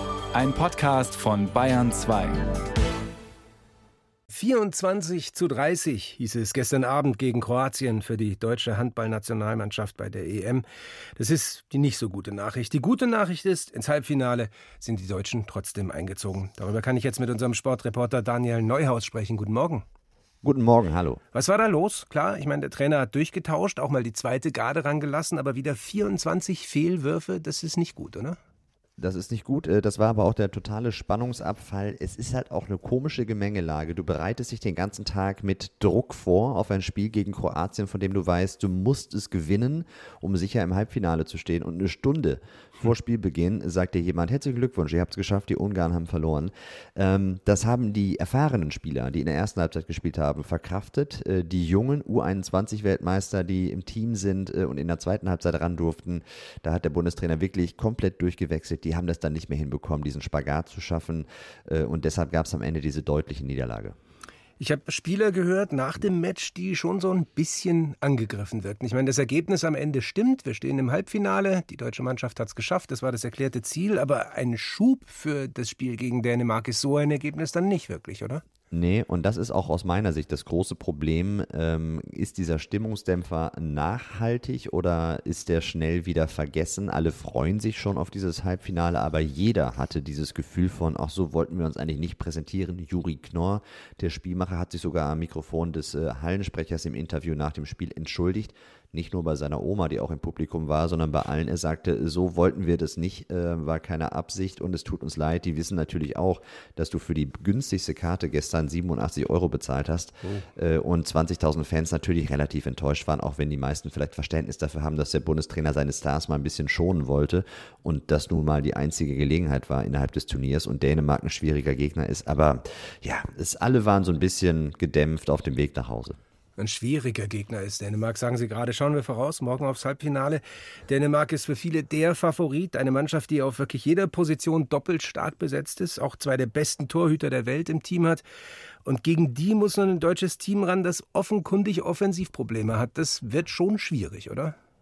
Ein Podcast von Bayern 2. 24 zu 30 hieß es gestern Abend gegen Kroatien für die deutsche Handballnationalmannschaft bei der EM. Das ist die nicht so gute Nachricht. Die gute Nachricht ist, ins Halbfinale sind die Deutschen trotzdem eingezogen. Darüber kann ich jetzt mit unserem Sportreporter Daniel Neuhaus sprechen. Guten Morgen. Guten Morgen, hallo. Was war da los? Klar, ich meine, der Trainer hat durchgetauscht, auch mal die zweite Garde rangelassen, aber wieder 24 Fehlwürfe, das ist nicht gut, oder? Das ist nicht gut. Äh, das war aber auch der totale Spannungsabfall. Es ist halt auch eine komische Gemengelage. Du bereitest dich den ganzen Tag mit Druck vor auf ein Spiel gegen Kroatien, von dem du weißt, du musst es gewinnen, um sicher im Halbfinale zu stehen. Und eine Stunde vor Spielbeginn sagt dir jemand, herzlichen Glückwunsch, ihr habt es geschafft, die Ungarn haben verloren. Ähm, das haben die erfahrenen Spieler, die in der ersten Halbzeit gespielt haben, verkraftet. Äh, die jungen U21-Weltmeister, die im Team sind äh, und in der zweiten Halbzeit ran durften, da hat der Bundestrainer wirklich komplett durchgewechselt. Die haben das dann nicht mehr hinbekommen, diesen Spagat zu schaffen. Äh, und deshalb gab es am Ende diese deutliche Niederlage. Ich habe Spieler gehört nach dem Match, die schon so ein bisschen angegriffen wirkten. Ich meine, das Ergebnis am Ende stimmt. Wir stehen im Halbfinale. Die deutsche Mannschaft hat es geschafft. Das war das erklärte Ziel. Aber ein Schub für das Spiel gegen Dänemark ist so ein Ergebnis dann nicht wirklich, oder? Nee, und das ist auch aus meiner Sicht das große Problem. Ähm, ist dieser Stimmungsdämpfer nachhaltig oder ist der schnell wieder vergessen? Alle freuen sich schon auf dieses Halbfinale, aber jeder hatte dieses Gefühl von, ach so wollten wir uns eigentlich nicht präsentieren. Juri Knorr, der Spielmacher, hat sich sogar am Mikrofon des äh, Hallensprechers im Interview nach dem Spiel entschuldigt nicht nur bei seiner Oma, die auch im Publikum war, sondern bei allen. Er sagte, so wollten wir das nicht, äh, war keine Absicht und es tut uns leid. Die wissen natürlich auch, dass du für die günstigste Karte gestern 87 Euro bezahlt hast oh. äh, und 20.000 Fans natürlich relativ enttäuscht waren, auch wenn die meisten vielleicht Verständnis dafür haben, dass der Bundestrainer seine Stars mal ein bisschen schonen wollte und das nun mal die einzige Gelegenheit war innerhalb des Turniers und Dänemark ein schwieriger Gegner ist. Aber ja, es alle waren so ein bisschen gedämpft auf dem Weg nach Hause ein schwieriger Gegner ist. Dänemark, sagen Sie gerade, schauen wir voraus, morgen aufs Halbfinale. Dänemark ist für viele der Favorit, eine Mannschaft, die auf wirklich jeder Position doppelt stark besetzt ist, auch zwei der besten Torhüter der Welt im Team hat. Und gegen die muss nun ein deutsches Team ran, das offenkundig Offensivprobleme hat. Das wird schon schwierig, oder?